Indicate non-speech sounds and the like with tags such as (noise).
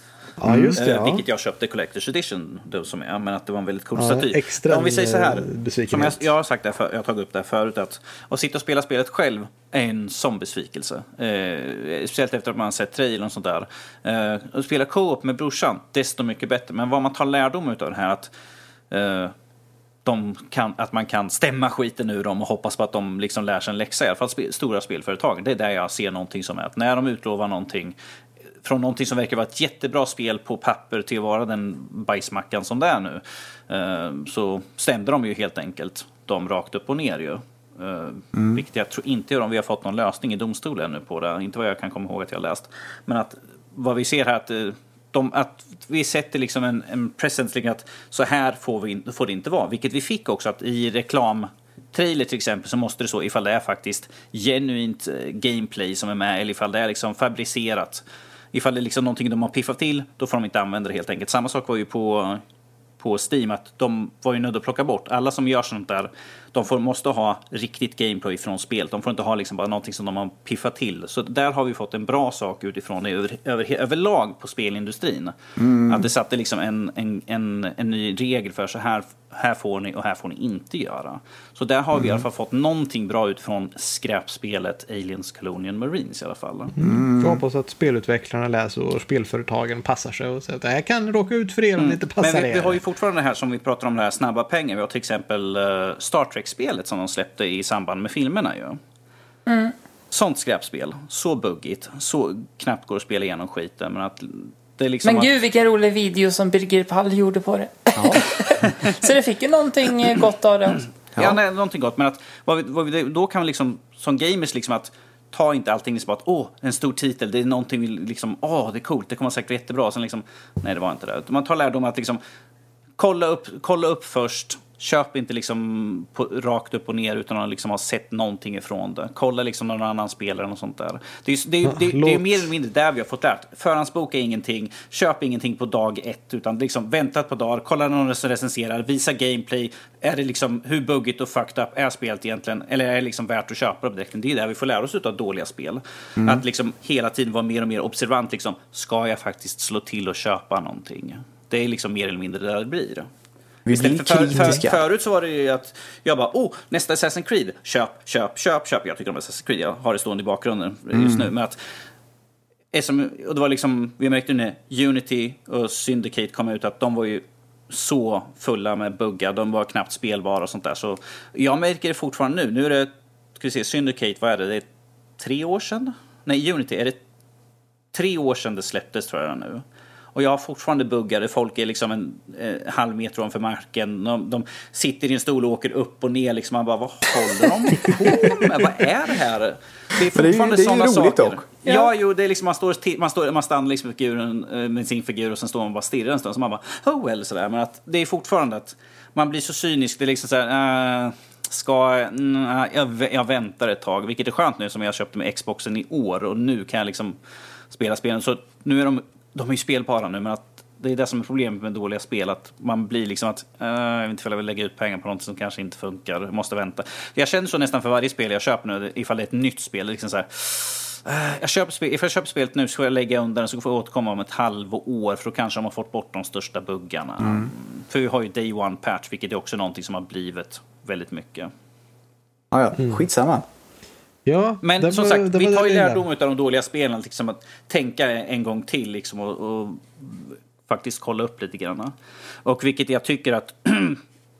Ja, just det. Eh, Ja. Vilket jag köpte Collector's Edition, då, som är, men att det var en väldigt cool Ja, staty. extra Om vi säger så här, som jag, jag har sagt det för, jag har tagit upp det här förut, att att sitta och spela spelet själv är en sån besvikelse. Eh, speciellt efter att man sett trailern och sånt där. Eh, att spela co-op med brorsan, desto mycket bättre. Men vad man tar lärdom av det här, att eh, de kan, att man kan stämma skiten ur dem och hoppas på att de liksom lär sig en läxa. I alla fall spe, stora spelföretag. Det är där jag ser någonting som är att när de utlovar någonting från någonting som verkar vara ett jättebra spel på papper till att vara den bajsmackan som det är nu. eh, Så stämde de ju helt enkelt dem rakt upp och ner ju. Eh, Vilket jag tror inte om vi har fått någon lösning i domstolen nu på det. Inte vad jag kan komma ihåg att jag har läst. Men att vad vi ser här att eh, de, att vi sätter liksom en, en presence, liksom att så här får, vi, får det inte vara. Vilket vi fick också att i reklam trailer till exempel så måste det så ifall det är faktiskt genuint gameplay som är med eller ifall det är liksom fabricerat. Ifall det är liksom någonting de har piffat till då får de inte använda det helt enkelt. Samma sak var ju på, på Steam att de var ju nödda att plocka bort alla som gör sånt där de får, måste ha riktigt gameplay från spelet. De får inte ha liksom bara någonting som de har piffat till. Så där har vi fått en bra sak utifrån det över, över, överlag på spelindustrin. Att det satte liksom en, en, en, en ny regel för så här, här får ni och här får ni inte göra. Så där har vi i alla fall fått någonting bra utifrån skräpspelet Aliens Colonial Marines i alla fall. Mm. Jag hoppas att spelutvecklarna läser och spelföretagen passar sig och säger att det här kan råka ut för er om det inte passar Men vi, er. vi har ju fortfarande det här som vi pratar om, det här snabba pengar. Vi har till exempel uh, Star Trek-spelet som de släppte i samband med filmerna ju. Sånt skräpspel, så buggigt, så knappt går att spela igenom skiten. Men att det är liksom Men att, gud vilken rolig video som Birgir Pall gjorde på det. (laughs) så det fick ju någonting eh, gott av det också. Ja, nej, någonting gott. Men att, vad vi, vad vi, då kan vi liksom, som gamers, liksom att ta inte allting liksom att åh, en stor titel, det är någonting vi liksom, åh, det är coolt, det kommer säkert vara jättebra. Sen liksom, nej, det var inte det. Man tar lärdom att liksom, kolla upp, kolla upp först. Köp inte liksom på, rakt upp och ner utan att liksom ha sett någonting ifrån det. Kolla liksom någon annan spelare och sånt där. Det är, det är, det är, det är mer eller mindre där vi har fått lärt. Förhandsboka ingenting, köp ingenting på dag ett. Utan liksom vänta ett par dagar, kolla någon som recenserar, visa gameplay. Är det liksom, hur buggigt och fucked up är spelet egentligen? Eller är det liksom värt att köpa det direkt? Det är där vi får lära oss av dåliga spel. Att liksom hela tiden vara mer och mer observant. Liksom, ska jag faktiskt slå till och köpa någonting? Det är liksom mer eller mindre där det blir. Vi blir för, för, kritiska. förut så var det ju att jag bara, oh, nästa Assassin's Creed, köp, köp, köp, köp. Jag tycker om Assassin's Creed, jag har det stående i bakgrunden just nu. Men att, SM, och det var liksom, vi märkte när Unity och Syndicate kom ut att de var ju så fulla med buggar, de var knappt spelbara och sånt där. Så jag märker det fortfarande nu. Nu är det, ska vi se, Syndicate, vad är det? Det är tre år sedan? Nej, Unity, är det tre år sedan det släpptes tror jag nu. Och jag har fortfarande buggar där folk är liksom en eh, halv meter ovanför marken. De, de sitter i en stol och åker upp och ner. Liksom. Man bara, vad håller de på med? Vad är det här? Det är det är ju- fortfarande det är ju sådana roligt saker. dock. Ja, jo, det är liksom man står, man står man stannar liksom med, figuren, eh, med sin figur och sen står man bara och stirrar en stund. Så man bara, oh well, sådär. Men att det är fortfarande att man blir så cynisk. Det är liksom så här, eh, ska jag, nej, jag, jag väntar ett tag. Vilket är skönt nu som jag köpte med Xboxen i år och nu kan jag liksom spela spelen. Så nu är de, de är ju spelbara nu, men att det är det som är problemet med dåliga spel. Att man blir liksom att, eh, jag vet inte ifall jag vill lägga ut pengar på något som kanske inte funkar. Måste vänta. Jag känner så nästan för varje spel jag köper nu, ifall det är ett nytt spel. Liksom så här, eh, jag köper spel, ifall jag köper spelet nu så får jag lägga undan så får jag återkomma om ett halvår för då kanske de har fått bort de största buggarna. Mm. För vi har ju Day One Patch, vilket är också någonting som har blivit väldigt mycket. Ja, ja. Skitsamma. Ja, Men som var- sagt, vi tar ju lärdom av de dåliga spelen. Liksom att tänka en gång till liksom, och, och faktiskt kolla upp lite grann. Och vilket jag tycker att